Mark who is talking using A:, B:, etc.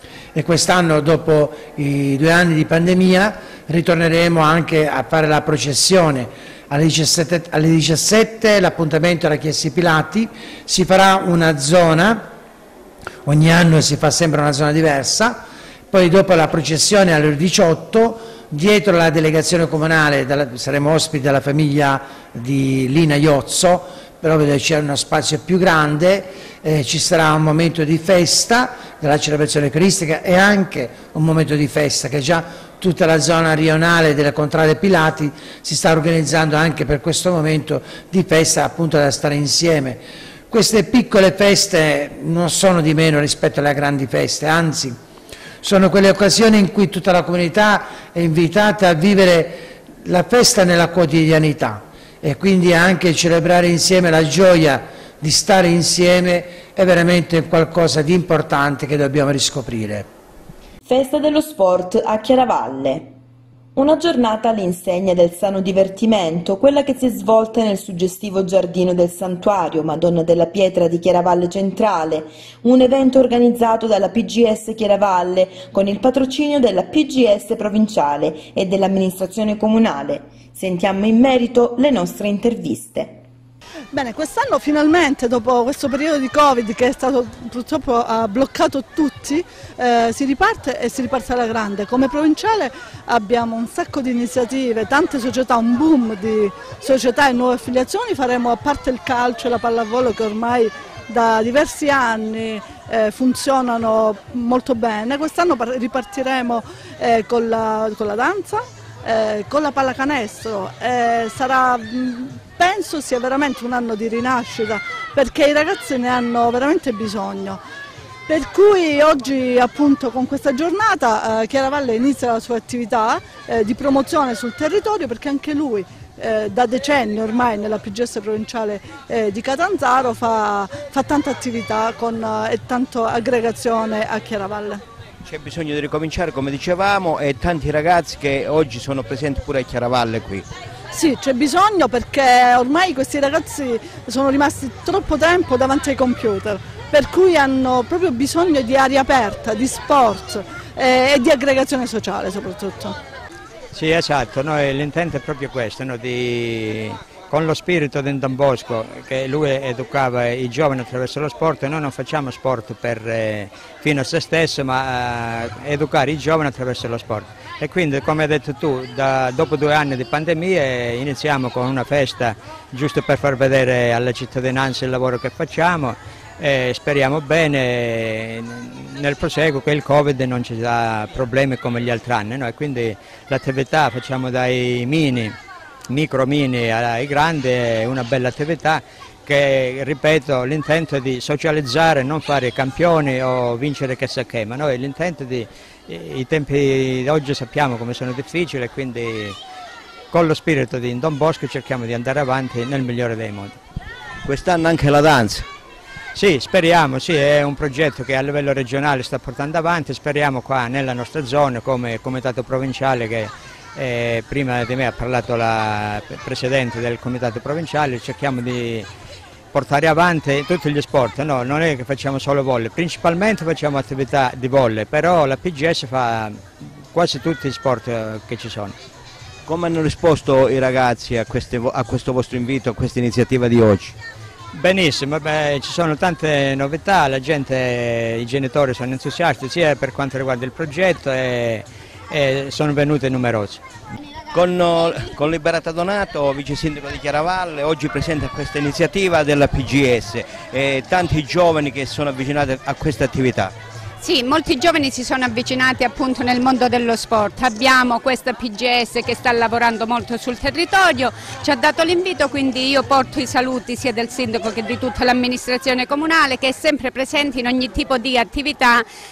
A: e quest'anno dopo i due anni di pandemia ritorneremo anche a fare la processione. Alle 17, alle 17 l'appuntamento alla Chiesa Pilati, si farà una zona, ogni anno si fa sempre una zona diversa, poi dopo la processione alle ore 18 dietro la delegazione comunale saremo ospiti della famiglia di Lina Iozzo però c'è uno spazio più grande, eh, ci sarà un momento di festa della celebrazione eucaristica e anche un momento di festa che già tutta la zona rionale della Contrade Pilati si sta organizzando anche per questo momento di festa appunto da stare insieme. Queste piccole feste non sono di meno rispetto alle grandi feste, anzi sono quelle occasioni in cui tutta la comunità è invitata a vivere la festa nella quotidianità e quindi anche celebrare insieme la gioia di stare insieme è veramente qualcosa di importante che dobbiamo riscoprire.
B: Festa dello sport a Chiaravalle. Una giornata all'insegna del sano divertimento, quella che si è svolta nel suggestivo giardino del santuario Madonna della Pietra di Chiaravalle Centrale, un evento organizzato dalla PGS Chiaravalle con il patrocinio della PGS provinciale e dell'amministrazione comunale. Sentiamo in merito le nostre interviste.
C: Bene, quest'anno finalmente, dopo questo periodo di Covid che è stato purtroppo ha bloccato tutti, eh, si riparte e si riparte alla grande. Come provinciale abbiamo un sacco di iniziative, tante società, un boom di società e nuove affiliazioni, faremo a parte il calcio e la pallavolo che ormai da diversi anni eh, funzionano molto bene, quest'anno ripartiremo eh, con, la, con, la, danza, eh, con la pallacanestro, eh, sarà penso sia veramente un anno di rinascita perché i ragazzi ne hanno veramente bisogno. Per cui oggi appunto con questa giornata eh, Chiaravalle inizia la sua attività eh, di promozione sul territorio perché anche lui eh, da decenni ormai nella PGS provinciale eh, di Catanzaro fa, fa tanta attività con, eh, e tanto aggregazione a Chiaravalle.
D: C'è bisogno di ricominciare come dicevamo e tanti ragazzi che oggi sono presenti pure a Chiaravalle qui.
C: Sì, c'è bisogno perché ormai questi ragazzi sono rimasti troppo tempo davanti ai computer, per cui hanno proprio bisogno di aria aperta, di sport eh, e di aggregazione sociale soprattutto.
E: Sì, esatto, l'intento è proprio questo, no? di, con lo spirito di Don Bosco, che lui educava i giovani attraverso lo sport, noi non facciamo sport per, eh, fino a se stesso, ma eh, educare i giovani attraverso lo sport e quindi come hai detto tu da, dopo due anni di pandemia iniziamo con una festa giusto per far vedere alla cittadinanza il lavoro che facciamo e speriamo bene nel proseguo che il Covid non ci dà problemi come gli altri anni no? quindi l'attività facciamo dai mini, micro mini ai grandi è una bella attività che ripeto l'intento è di socializzare, non fare campioni o vincere che sa che, ma noi l'intento è di i tempi di oggi sappiamo come sono difficili, quindi con lo spirito di Don Bosco cerchiamo di andare avanti nel migliore dei modi.
D: Quest'anno anche la danza?
E: Sì, speriamo, sì, è un progetto che a livello regionale sta portando avanti, speriamo qua nella nostra zona come comitato provinciale che eh, prima di me ha parlato la Presidente del comitato provinciale, cerchiamo di portare avanti tutti gli sport, no, non è che facciamo solo volley, principalmente facciamo attività di volley, però la PGS fa quasi tutti gli sport eh, che ci sono.
D: Come hanno risposto i ragazzi a, queste, a questo vostro invito, a questa iniziativa di oggi?
E: Benissimo, beh, ci sono tante novità, la gente, i genitori sono entusiasti sia per quanto riguarda il progetto e, e sono venuti numerosi.
D: Con, con Liberata Donato, vice sindaco di Chiaravalle, oggi presente a questa iniziativa della PGS e tanti giovani che sono avvicinati a questa attività.
F: Sì, molti giovani si sono avvicinati appunto nel mondo dello sport, abbiamo questa PGS che sta lavorando molto sul territorio, ci ha dato l'invito quindi io porto i saluti sia del sindaco che di tutta l'amministrazione comunale che è sempre presente in ogni tipo di attività